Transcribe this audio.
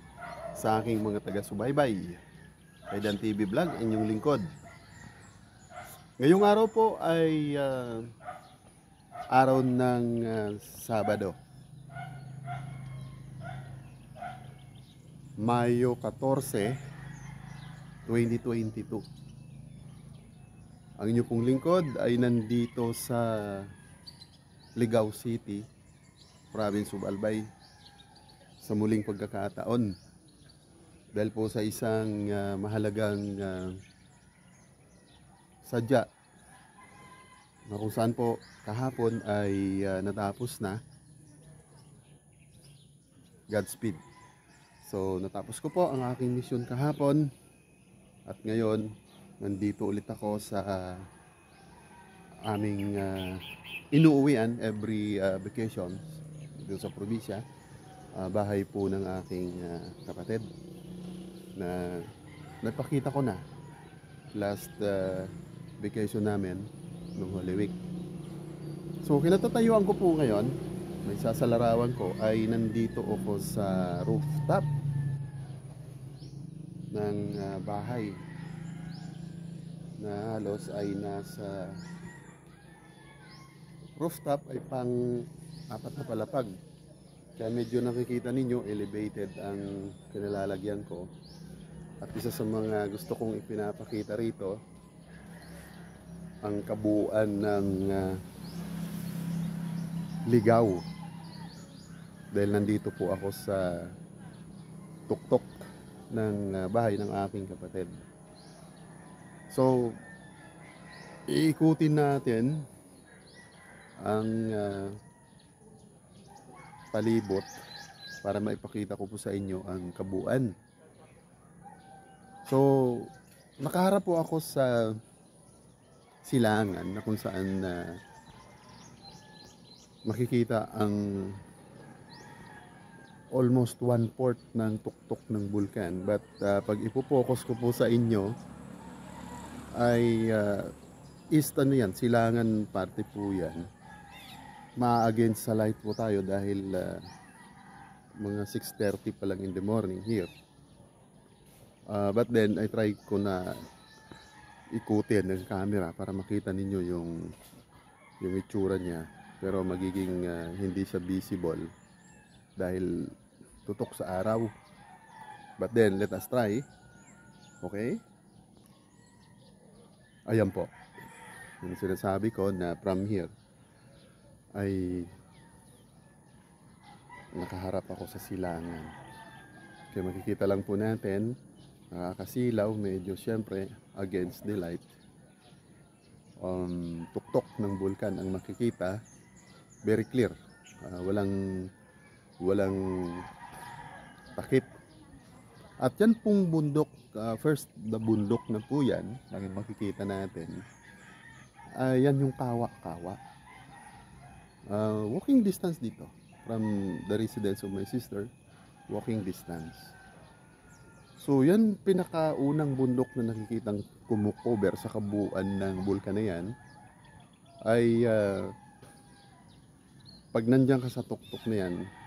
sa aking mga taga-subaybay. Kay Dan TV Vlog, inyong lingkod. Ngayong araw po ay ah, araw ng ah, Sabado. Mayo 14, 2022. Ang inyong pong lingkod ay nandito sa Ligao City, Province of Albay sa muling pagkakataon. Dahil po sa isang ah, mahalagang ah, sadya na kung saan po kahapon ay ah, natapos na. Godspeed. So natapos ko po ang aking misyon kahapon. At ngayon nandito ulit ako sa ah, aming ah, inuuwian every ah, vacation dito sa probinsya ah, bahay po ng aking ah, kapatid na nagpakita ko na last ah, vacation namin nung Holy Week. So kinatatayuan ko po ngayon, may sasalarawan ko ay nandito ako sa rooftop ng ah, bahay na halos ay nasa rooftop ay pang apat na palapag kaya medyo nakikita ninyo elevated ang kinalalagyan ko. At isa sa mga gusto kong ipinapakita rito ang kabuuan ng ah, ligaw. Dahil nandito po ako sa tuktok ng ah, bahay ng aking kapatid. So, iikutin natin ang ah, palibot para maipakita ko po sa inyo ang kabuuan. So, nakaharap po ako sa silangan na kung saan na makikita ang almost one-fourth ng tuktok ng bulkan. But ah, pag ipopokus ko po sa inyo ay ah, east ano yan, silangan parte po yan ma-against sa light po tayo dahil ah, mga 6.30 pa lang in the morning here. Ah, but then, I try ko na ikutin ng camera para makita ninyo yung yung itsura niya. Pero magiging ah, hindi siya visible dahil tutok sa araw. But then, let us try. Okay? Ayan po. Yung sinasabi ko na from here, ay nakaharap ako sa silangan. Kaya makikita lang po natin, nakakasilaw, medyo syempre against the light. Um, tuktok ng bulkan ang makikita, very clear. Ah, walang walang takip. At yan pong bundok, ah, first the bundok na po yan, makikita natin, ay yan yung kawa-kawa uh, walking distance dito from the residence of my sister walking distance. So yan pinakaunang bundok na nakikitang kumukover sa kabuuan ng bulkan na yan ay uh, pag nandyan ka sa tuktok na yan